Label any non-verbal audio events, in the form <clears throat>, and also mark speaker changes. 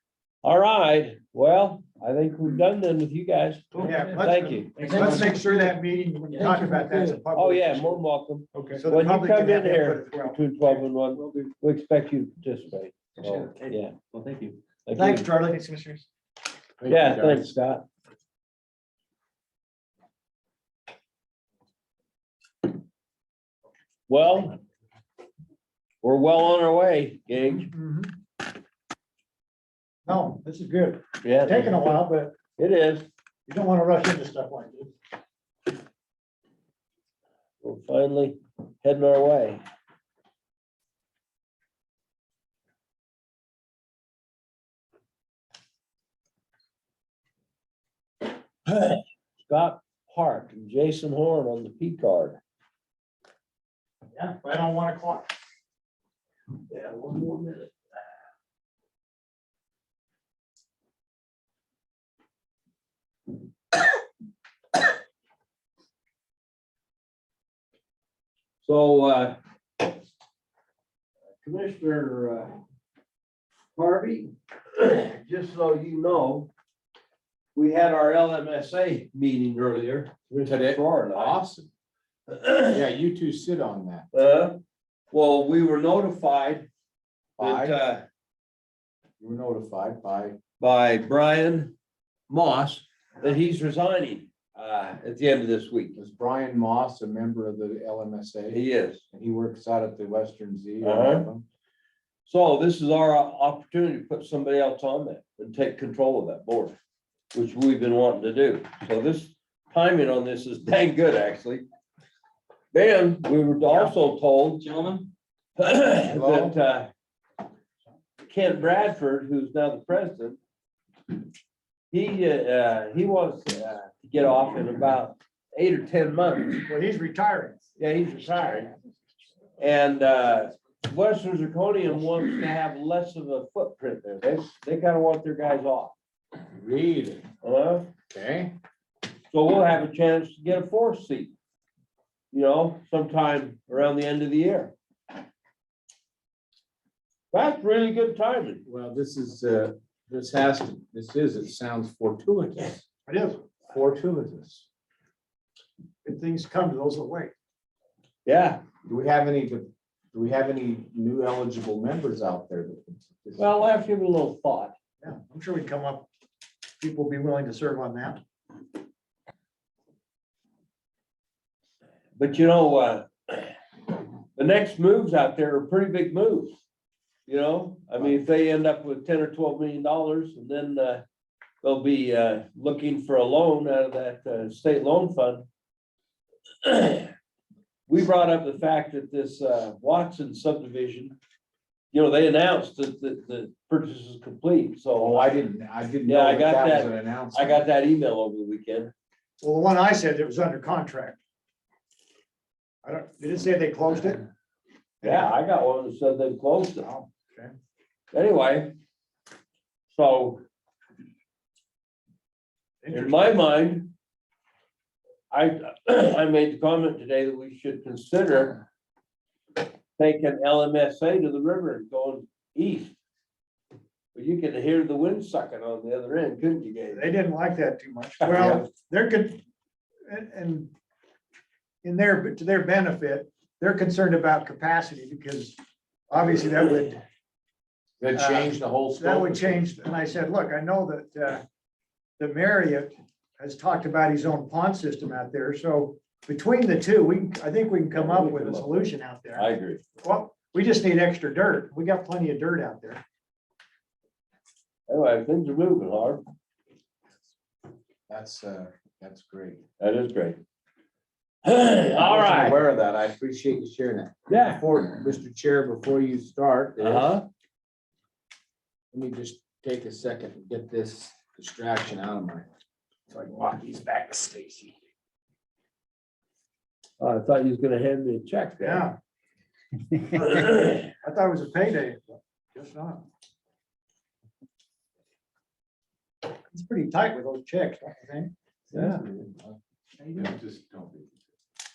Speaker 1: All right, well, I think we're done then with you guys.
Speaker 2: Oh, Yeah, let's-
Speaker 1: Thank you.
Speaker 2: Let's make sure that meeting, when you talk about that, it's a public.
Speaker 1: Oh, yeah,
Speaker 2: issue.
Speaker 1: more than welcome.
Speaker 2: Okay. So the
Speaker 1: When you
Speaker 2: public can
Speaker 1: come in
Speaker 2: have input
Speaker 1: here
Speaker 2: as well.
Speaker 1: between twelve and one,
Speaker 2: Will do.
Speaker 1: we expect you to participate. So,
Speaker 3: Okay.
Speaker 1: yeah.
Speaker 3: Well, thank you.
Speaker 1: Thank you.
Speaker 2: Thanks, Charlie. Thanks, commissioners.
Speaker 1: Yeah, thanks, Scott. Well, we're well on our way, Gage.
Speaker 2: Mhm. No, this is good.
Speaker 1: Yeah,
Speaker 2: Taking a while, but
Speaker 1: it is.
Speaker 2: you don't want to rush into stuff like this.
Speaker 1: We're finally heading our way. <clears throat> Scott Park and Jason Horn on the P card.
Speaker 2: Yeah, right on one o'clock.
Speaker 1: Yeah, one more minute. So, uh, Commissioner uh, Harvey, just so you know, we had our LMSA meeting earlier.
Speaker 4: Today?
Speaker 1: Florida.
Speaker 4: Awesome. Yeah, you two sit on that.
Speaker 1: Uh, well, we were notified
Speaker 4: By,
Speaker 1: that, uh,
Speaker 4: you were notified by,
Speaker 1: by Brian Moss that he's resigning uh, at the end of this week.
Speaker 4: was Brian Moss a member of the LMSA?
Speaker 1: He is.
Speaker 4: And he works out at the Western Z.
Speaker 1: Uh-huh. So this is our opportunity to put somebody else on that and take control of that board, which we've been wanting to do. So this timing on this is <laughs> dang good, actually. Then we were also told
Speaker 3: Gentlemen,
Speaker 1: <clears throat> that uh, Ken Bradford, who's now the president, he, uh, he wants uh, to get off in about eight or 10 months.
Speaker 2: Well, he's retiring.
Speaker 1: Yeah, he's retired. And uh, Western Zirconium wants to have less of a footprint there. They, they kind of want their guys off.
Speaker 4: Read it,
Speaker 1: Uh,
Speaker 4: okay?
Speaker 1: So we'll have a chance to get a fourth seat, you know, sometime around the end of the year. That's really good timing.
Speaker 4: Well, this is, uh, this has to, this is, it sounds fortuitous,
Speaker 2: It is.
Speaker 4: fortuitous.
Speaker 2: Good things come to those that wait.
Speaker 1: Yeah,
Speaker 4: Do we have any, do we have any new eligible members out there? that can-
Speaker 1: well, I'll have to give it a little thought.
Speaker 2: Yeah, I'm sure we can come up. People be willing to serve on that.
Speaker 1: But you know, uh, the next moves out there are pretty big moves. You know, I mean, if they end up with ten or twelve million dollars and then, uh, they'll be, uh, looking for a loan out of that, uh, state loan fund. <clears throat> We brought up the fact that this, uh, Watson subdivision, you know, they announced that, that the purchase is complete,
Speaker 4: Oh,
Speaker 1: so
Speaker 4: I didn't, I didn't
Speaker 1: Yeah, I
Speaker 4: know
Speaker 1: got
Speaker 4: that that was
Speaker 1: that.
Speaker 4: an announcement.
Speaker 1: I got that email over the weekend.
Speaker 2: Well, the one I said that was under contract. I don't, did it say they closed it?
Speaker 1: Yeah, I got one that said they closed it.
Speaker 2: Oh, okay.
Speaker 1: Anyway, so in my mind, I, <clears throat> I made the comment today that we should consider taking LMSA to the river and going east. But you could hear the wind sucking on the other end, couldn't you, Gabe?
Speaker 2: They didn't like that too much. Well, they're good, and, and in their, to their benefit, they're concerned about capacity because obviously that would,
Speaker 4: That changed the
Speaker 1: uh,
Speaker 4: whole.
Speaker 2: that
Speaker 4: scope
Speaker 2: would
Speaker 4: of it.
Speaker 2: change. And I said, look, I know that, uh, the Marriott has talked about his own pond system out there. So between the two, we, I think we can come up with a solution out there.
Speaker 1: I agree.
Speaker 2: Well, we just need extra dirt. We got plenty of dirt out there.
Speaker 1: Anyway, things are moving hard.
Speaker 4: That's, uh, that's great.
Speaker 1: That is great. <clears throat> All
Speaker 4: I wasn't
Speaker 1: right.
Speaker 4: Aware of that. I appreciate you sharing that.
Speaker 1: Yeah.
Speaker 4: Before, Mr. Chair, before you start, this, let
Speaker 1: Uh-huh.
Speaker 4: me just take a second and get this distraction out of my. So I can walk these back to Stacy.
Speaker 1: I thought you was gonna hand me a check. there.
Speaker 2: Yeah, I thought it was a payday. but Guess not. It's pretty tight with those checks, don't you think?
Speaker 1: Yeah.
Speaker 4: Yeah, Just don't be.